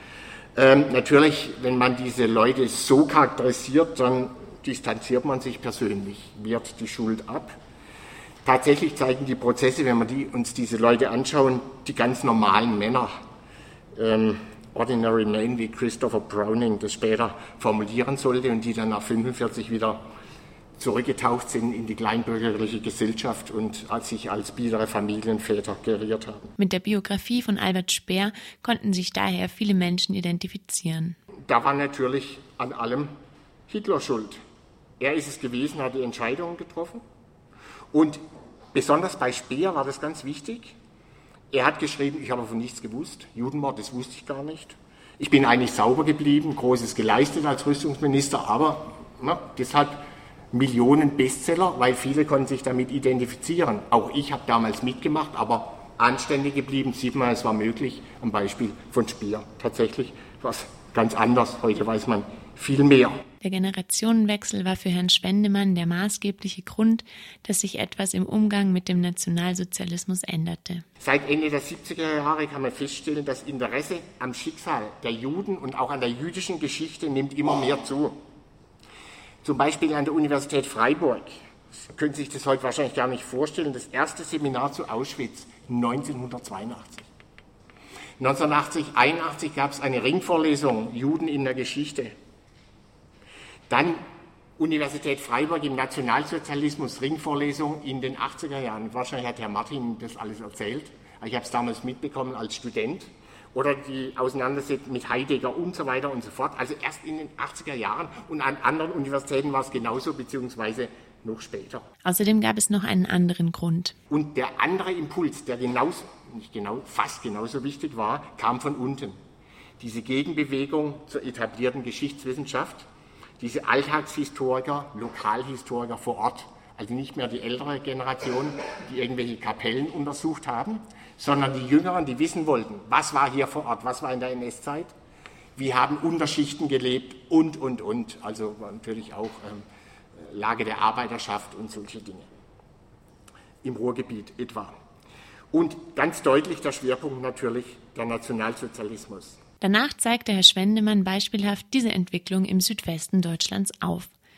Ähm, natürlich, wenn man diese Leute so charakterisiert, dann distanziert man sich persönlich, wehrt die Schuld ab. Tatsächlich zeigen die Prozesse, wenn wir die, uns diese Leute anschauen, die ganz normalen Männer, ähm, Ordinary Men, wie Christopher Browning das später formulieren sollte und die dann nach 45 wieder zurückgetaucht sind in die kleinbürgerliche Gesellschaft und als sich als biedere Familienväter geriert haben. Mit der Biografie von Albert Speer konnten sich daher viele Menschen identifizieren. Da war natürlich an allem Hitler schuld. Er ist es gewesen, hat die Entscheidungen getroffen. Und besonders bei Speer war das ganz wichtig. Er hat geschrieben, ich habe von nichts gewusst. Judenmord, das wusste ich gar nicht. Ich bin eigentlich sauber geblieben, Großes geleistet als Rüstungsminister, aber na, deshalb Millionen Bestseller, weil viele konnten sich damit identifizieren. Auch ich habe damals mitgemacht, aber anständig geblieben, sieht man, es war möglich. Am Beispiel von Speer tatsächlich was ganz anders. Heute weiß man viel mehr. Der Generationenwechsel war für Herrn Schwendemann der maßgebliche Grund, dass sich etwas im Umgang mit dem Nationalsozialismus änderte. Seit Ende der 70er Jahre kann man feststellen, das Interesse am Schicksal der Juden und auch an der jüdischen Geschichte nimmt immer mehr zu. Zum Beispiel an der Universität Freiburg Sie können sich das heute wahrscheinlich gar nicht vorstellen, das erste Seminar zu Auschwitz 1982. 1980, 81 gab es eine Ringvorlesung Juden in der Geschichte. Dann Universität Freiburg im Nationalsozialismus Ringvorlesung in den 80er Jahren. Wahrscheinlich hat Herr Martin das alles erzählt. Ich habe es damals mitbekommen als Student. Oder die Auseinandersetzung mit Heidegger und so weiter und so fort. Also erst in den 80er Jahren und an anderen Universitäten war es genauso, beziehungsweise noch später. Außerdem gab es noch einen anderen Grund. Und der andere Impuls, der genauso, nicht genau, fast genauso wichtig war, kam von unten. Diese Gegenbewegung zur etablierten Geschichtswissenschaft, diese Alltagshistoriker, Lokalhistoriker vor Ort, also nicht mehr die ältere Generation, die irgendwelche Kapellen untersucht haben, sondern die Jüngeren, die wissen wollten, was war hier vor Ort, was war in der NS-Zeit, wie haben Unterschichten gelebt und, und, und. Also natürlich auch ähm, Lage der Arbeiterschaft und solche Dinge. Im Ruhrgebiet etwa. Und ganz deutlich der Schwerpunkt natürlich der Nationalsozialismus. Danach zeigte Herr Schwendemann beispielhaft diese Entwicklung im Südwesten Deutschlands auf.